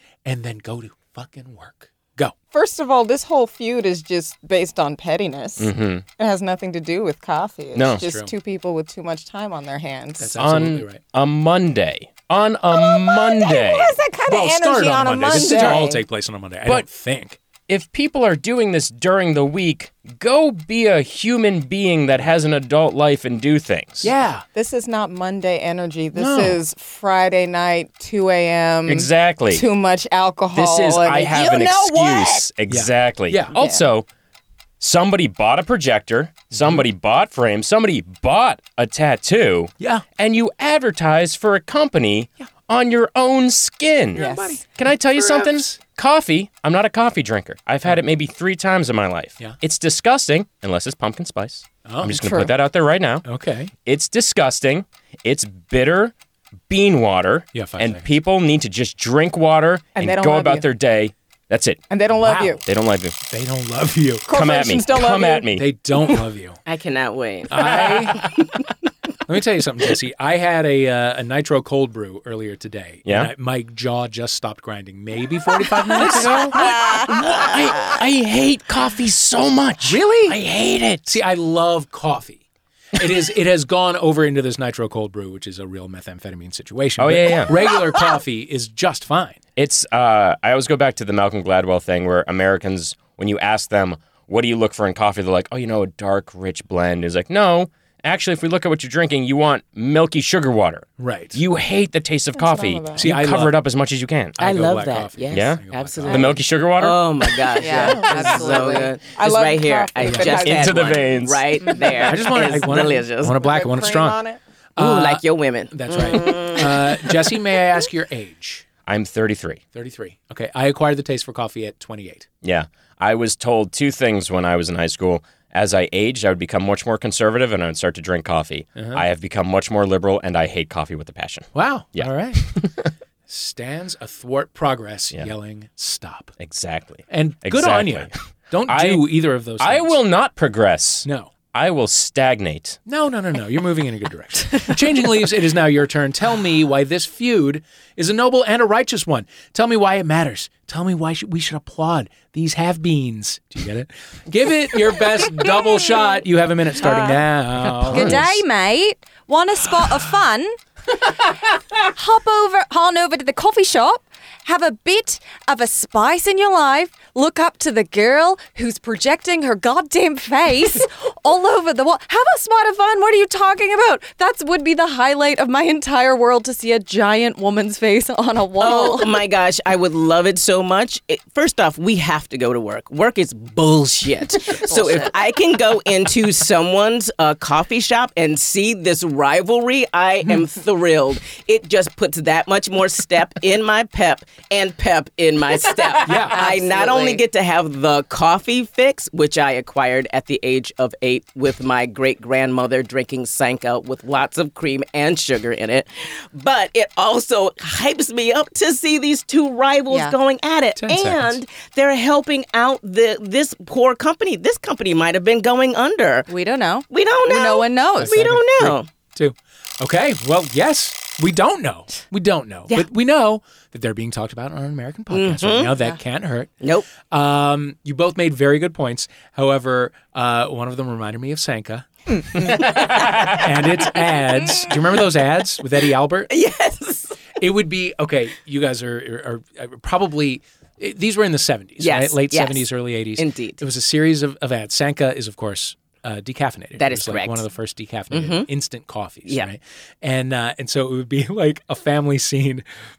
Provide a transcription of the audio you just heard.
and then go to fucking work. Go. First of all, this whole feud is just based on pettiness. It has nothing to do with coffee. It's No. just two people with too much time on their hands. That's On absolutely right. a Monday. On a Oh Monday. What is that kind Well, of start energy on, on, a Monday. Monday? This is all take place on a Monday. I don't But- think. if people are doing this during the week, go be a human being that has an adult life and do things. Yeah. This is not Monday energy. This No. is Friday night, 2 a.m. Exactly. Too much alcohol. This is and I have you an know What? excuse. Exactly. Yeah. Yeah. Also, somebody bought a projector, Mm-hmm. somebody bought frames, somebody bought a tattoo. Yeah. And you advertise for a company on your own skin. Yes. buddy. Can I tell you something? Perhaps. Coffee, I'm not a coffee drinker. I've had it maybe three times in my life. Yeah. It's disgusting unless it's pumpkin spice. I'm just Oh, gonna True. put that out there right now. Okay. It's disgusting. It's bitter bean water. Yeah, five and seconds. people need to just drink water And and, they don't go love about you. their day. That's it. And they don't love Wow. you. They don't love you. They don't love you. Come at me. Corporations don't love Come you. at me. They don't love you. I cannot wait. I let me tell you something, Jesse. I had a uh, a nitro cold brew earlier today. Yeah? and I- my jaw just stopped grinding. Maybe forty five minutes ago. I, I hate coffee so much. Really? I hate it. See, I love coffee. It is. It has gone over into this nitro cold brew, which is a real methamphetamine situation. Oh, But yeah, yeah. Regular coffee is just fine. It's uh I always go back to the Malcolm Gladwell thing where Americans when you ask them, what do you look for in coffee? They're like, oh, you know, a dark, rich blend. Is like, no, actually, if we look at what you're drinking, you want milky sugar water. Right. You hate the taste of coffee. See, you I cover love- it up as much as you can. I go love black that. coffee. Yes, Yeah? absolutely. the milky sugar water? Oh my gosh! Yeah, Yeah, This is so absolutely. good. I It's love right here. I coffee that has just had Into the one veins. right there. I just want It's I want it. I delicious. want it black. I Whipped want it cream strong. on it. Ooh, like your women. That's right. Uh, Jesse, may I ask your age? I'm 33. 33. Okay. I acquired the taste for coffee at 28. Yeah. I was told two things when I was in high school. As I aged, I would become much more conservative and I would start to drink coffee. Uh-huh. I have become much more liberal and I hate coffee with a passion. Wow. Yeah. All right. Stands athwart progress, yelling stop. Exactly. And good on you. Exactly. Don't I- do either of those things. I will not progress. No. I will stagnate. No, no, no, no. You're moving in a good direction. Changing leaves, it is now your turn. Tell me why this feud is a noble and a righteous one. Tell me why it matters. Tell me why sh- we should applaud these have beens. Do you get it? Give it your best double shot. You have a minute starting now. Uh, Good day, mate. Want a spot of fun? Hop over, on over to the coffee shop. Have a bit of a spice in your life. Look up to the girl who's projecting her goddamn face all over the wall. Have a spot of fun. What are you talking about? That would be the highlight of my entire world to see a giant woman's face on a wall. Oh my gosh, I would love it so much. It- first off, we have to go to work. Work is bullshit. so if I can go into someone's uh, coffee shop and see this rivalry, I am thrilled. It just puts that much more step in my pep and pep in my step. Yeah. I not only get to have the coffee fix, which I acquired at the age of eight with my great grandmother drinking Sanka with lots of cream and sugar in it, but it also hypes me up to see these two rivals Yeah. going at it. And seconds. they're helping out the this poor company. This company might have been going under. We don't know. We don't know. No one knows. We don't know. Two. Okay. Well, yes, we don't know. We don't know. But we know that they're being talked about on an American podcast Mm-hmm. right now. That can't hurt. Nope. Um, you both made very good points. However, uh, one of them reminded me of Sanka. Hmm. and its ads. Do you remember those ads with Eddie Albert? Yes. It would be okay. You guys are are, are probably eh, these were in the seventies, Yes, right? Late yes. seventies, early eighties. Indeed. it was a series of, of ads. Sanka is, of course, uh, decaffeinated. That It is was, like, correct. Mm-hmm. one of the first decaffeinated instant coffees, Yeah. right? And uh, and so it would be like a family scene.